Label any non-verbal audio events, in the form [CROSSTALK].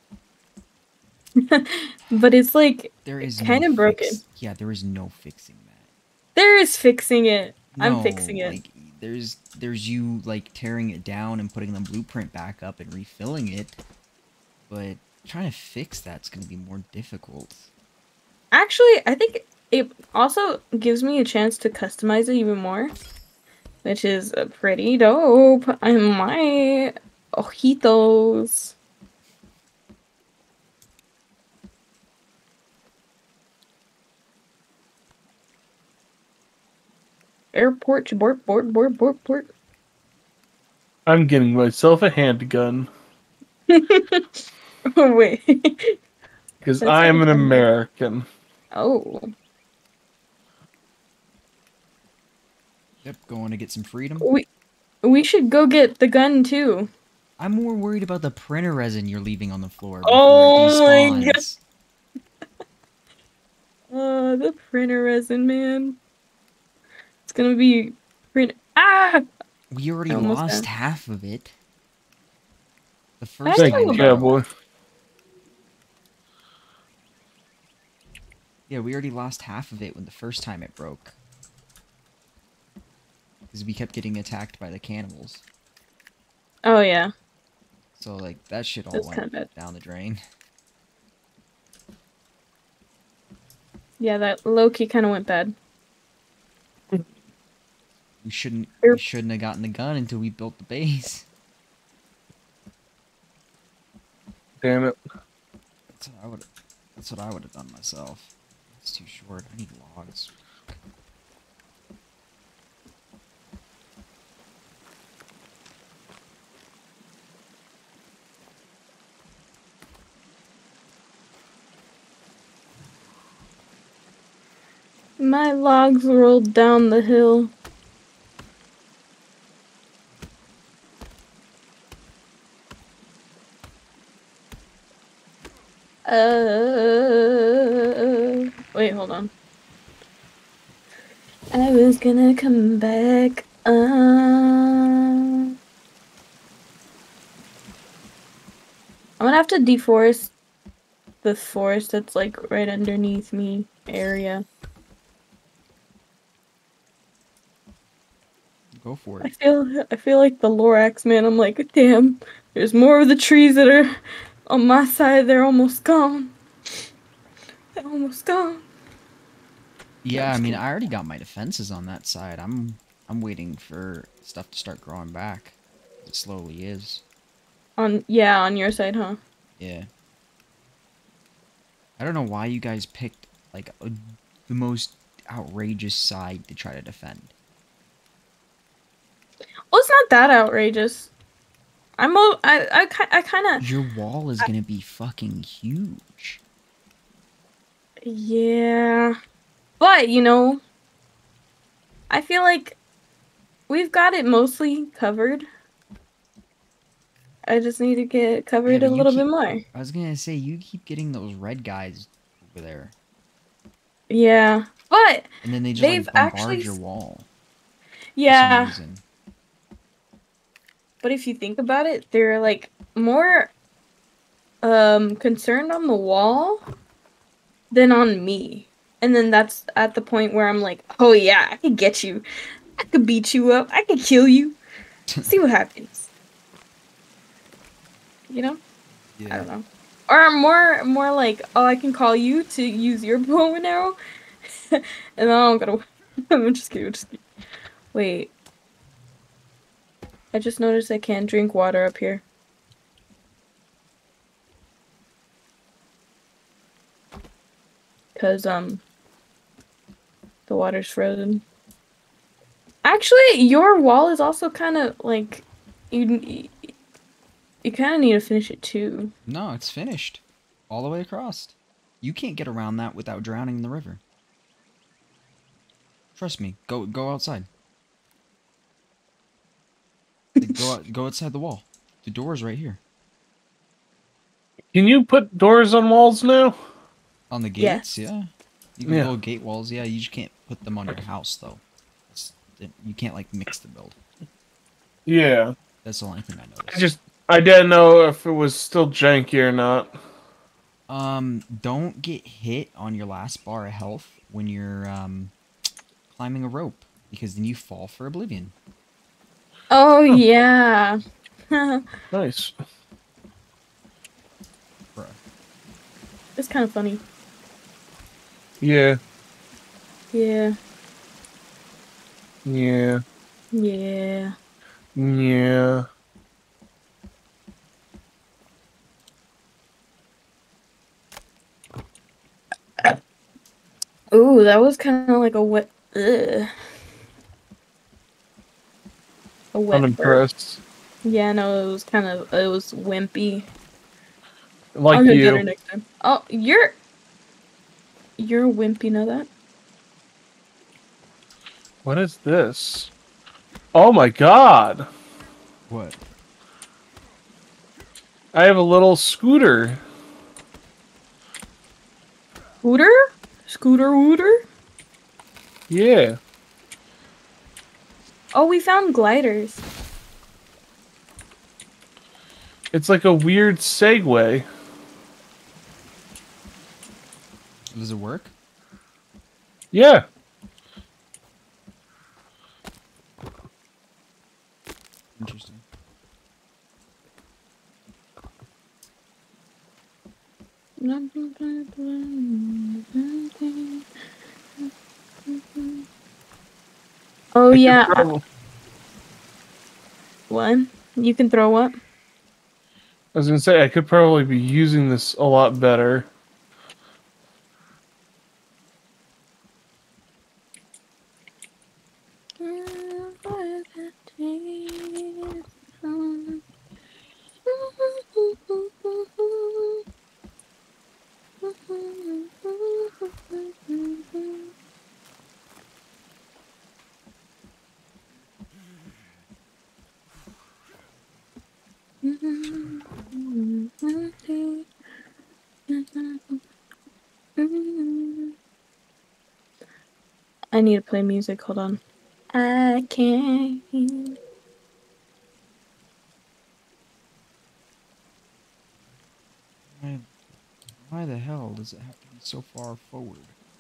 [LAUGHS] but it's like, There is kinda no broken. fix- Yeah, there is no fixing that. there is fixing it. I'm fixing it. Like, there's there's you like tearing it down and putting the blueprint back up and refilling it, but trying to fix that's gonna be more difficult. Actually, I think it also gives me a chance to customize it even more, which is pretty dope. I my ojitos. Airport, board, board, board, board, board. I'm getting myself a handgun [LAUGHS] wait. because I am an. American. oh. Yep, going to get some freedom. We, we should go get the gun too. I'm more worried about the printer resin you're leaving on the floor. Oh my God. [LAUGHS] Oh, the printer resin, man. It's gonna be print. Ah! We already lost half of it. The first Thank Yeah, boy. Yeah, we already lost half of it when the first time it broke. Because we kept getting attacked by the cannibals. Oh yeah. So like that shit all That's went down the drain. Yeah, that Loki kind of went bad. We shouldn't Er- we shouldn't have gotten the gun until we built the base. Damn it. That's what I would that's what I would have done myself. It's too short. I need logs. My logs rolled down the hill. Uh, wait, hold on. I was gonna come back. Uh, I'm gonna have to deforest the forest that's like right underneath me area. Go for I it. feel I feel like the Lorax man. I'm like, damn. There's more of the trees that are on my side. They're almost gone. They're almost gone. Yeah, I mean. I already got my defenses on that side. I'm I'm waiting for stuff to start growing back. It slowly is. On yeah, on your side, huh? Yeah. I don't know why you guys picked like a, the most outrageous side to try to defend. Well, it's not that outrageous. I'm I I I kind of Your wall is gonna be fucking huge. yeah, but you know, I feel like we've got it mostly covered. I just need to get covered but a little keep- bit more. I was gonna say you keep getting those red guys over there. Yeah. But and then they just They've like bombard actually your wall. yeah. But if you think about it, they're like more um concerned on the wall than on me. And then that's at the point where I'm like, "Oh yeah, I could get you. I could beat you up. I could kill you. [LAUGHS] See what happens." You know? Yeah. I don't know. Or I'm more more like, "Oh, I can call you to use your [LAUGHS] bow and arrow." [LAUGHS] and then I'm gonna I'm just kidding, I'm just kidding. Wait. I just noticed I can't drink water up here. Cause um the water's frozen. Actually, your wall is also kind of like you you kind of need to finish it too. No, it's finished. All the way across. You can't get around that without drowning in the river. Trust me. Go go outside. Like, go out, go outside the wall. The door's right here. Can you put doors on walls now? On the gates, yeah. You can Yeah. build gate walls, yeah. You just can't put them on your house though. It's, you can't like mix the build. Yeah. That's the only thing I I noticed. just I didn't know if it was still janky or not. Um, don't get hit on your last bar of health when you're um climbing a rope because then you fall for oblivion. Oh yeah. [LAUGHS] Nice. Bruh. it's kind of funny. Yeah. Yeah. Yeah. Yeah. Yeah. Ooh, that was kind of like a wet. Ugh. A wet. burp. Unimpressed. Yeah, no, it was kind of it was wimpy. Like I'll go get her you. next time. Oh, you're you're wimpy. Know that? What is this? Oh my god. What? I have a little scooter. Scooter, scooter, wooter. Yeah. Oh, we found gliders. It's like a weird Segway. Does it work? Yeah. Interesting. Oh I yeah, what? You can throw what? I was gonna say I could probably be using this a lot better. I need to play music. Hold on. I can't. Why, why the hell does it have to be so far forward?